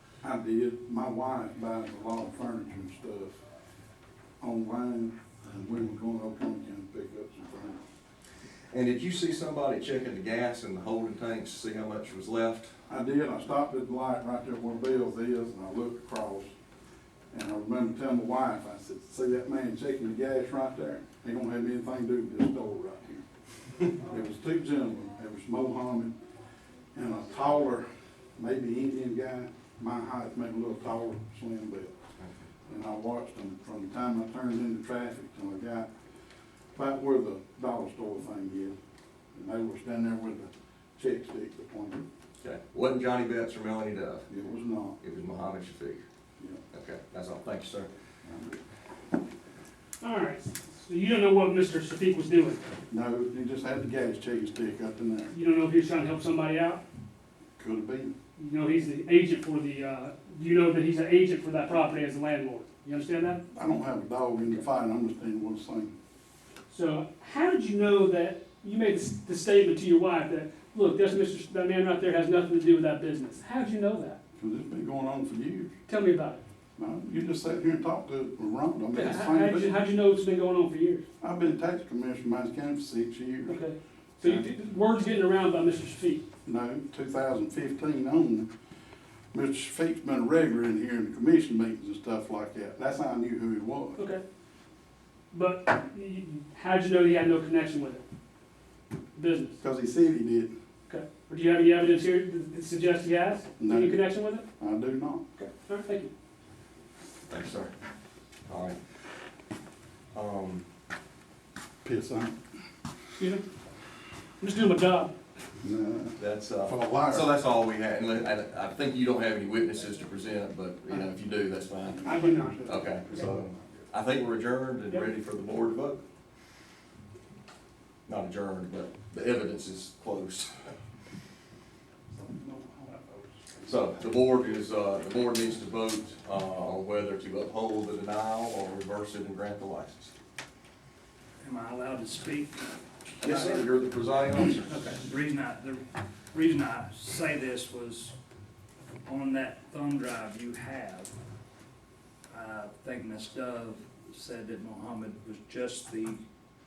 I did, my wife buys a lot of furniture and stuff online, and we were going to Oklahoma and pick up some furniture. And did you see somebody checking the gas in the holding tanks to see how much was left? I did, I stopped at the light right there where Bill's is, and I looked across, and I remember telling my wife, I said, see that man checking the gas right there? He don't have anything to do with this store right here. It was two gentlemen, it was Mohammed and a taller, maybe Indian guy, my height, maybe a little taller, slim built. And I watched them from the time I turned into traffic till I got about where the dollar store thing is. And they were standing there with the check stick pointing. Okay. Wasn't Johnny Betts or Melanie Dove? It was not, It was Mohammed Shafiq. yeah. Okay, that's all. Thank you, sir. All right, so you don't know what Mr. Sadiq was doing? No, he just had the gas check stick up in there. You don't know if he was trying to help somebody out? Could have been. You know, he's the agent for the, uh, you know that he's an agent for that property as a landlord. You understand that? I don't have a dog in the fight, I understand what I'm saying. So how did you know that, you made the s- the statement to your wife that, look, that's Mr., S- that man right there has nothing to do with that business. How did you know that? Because it's been going on for years. Tell me about it. No, you just sat here and talked to Rhonda, I mean, it's the How- How'd same you, thing. how'd you know it's been going on for years? I've been tax commissioner in Mines County for six years. Okay. So you, word's getting around about Mr. Sadiq. No, two thousand fifteen on, Mr. Shafik's been a regular in here in the commission meetings and stuff like that. That's how I knew who he was. Okay. But y- y- how'd you know he had no connection with it? Business? Because he said he did. Okay. Or do you have any evidence here that suggests he has? No. Any connection with it? I do not. Okay. All right, thank you. Thank you, sir. All right. Um, Piss on. Excuse me? I'm just doing my job. No. that's, uh, For a liar. so that's all we had. And let- and I think you don't have any witnesses to present, but, you know, if you do, that's fine. I do not. Okay, so I think we're adjourned and ready for the board to vote. Not adjourned, but the evidence is closed. So the board is, uh, the board needs to vote, uh, on whether to uphold the denial or reverse it and grant the license. Am I allowed to speak? Yes, sir, you're the presiding officer. Okay, the reason I, the reason I say this was on that thumb drive you have, I think Ms. Dove said that Mohammed was just the,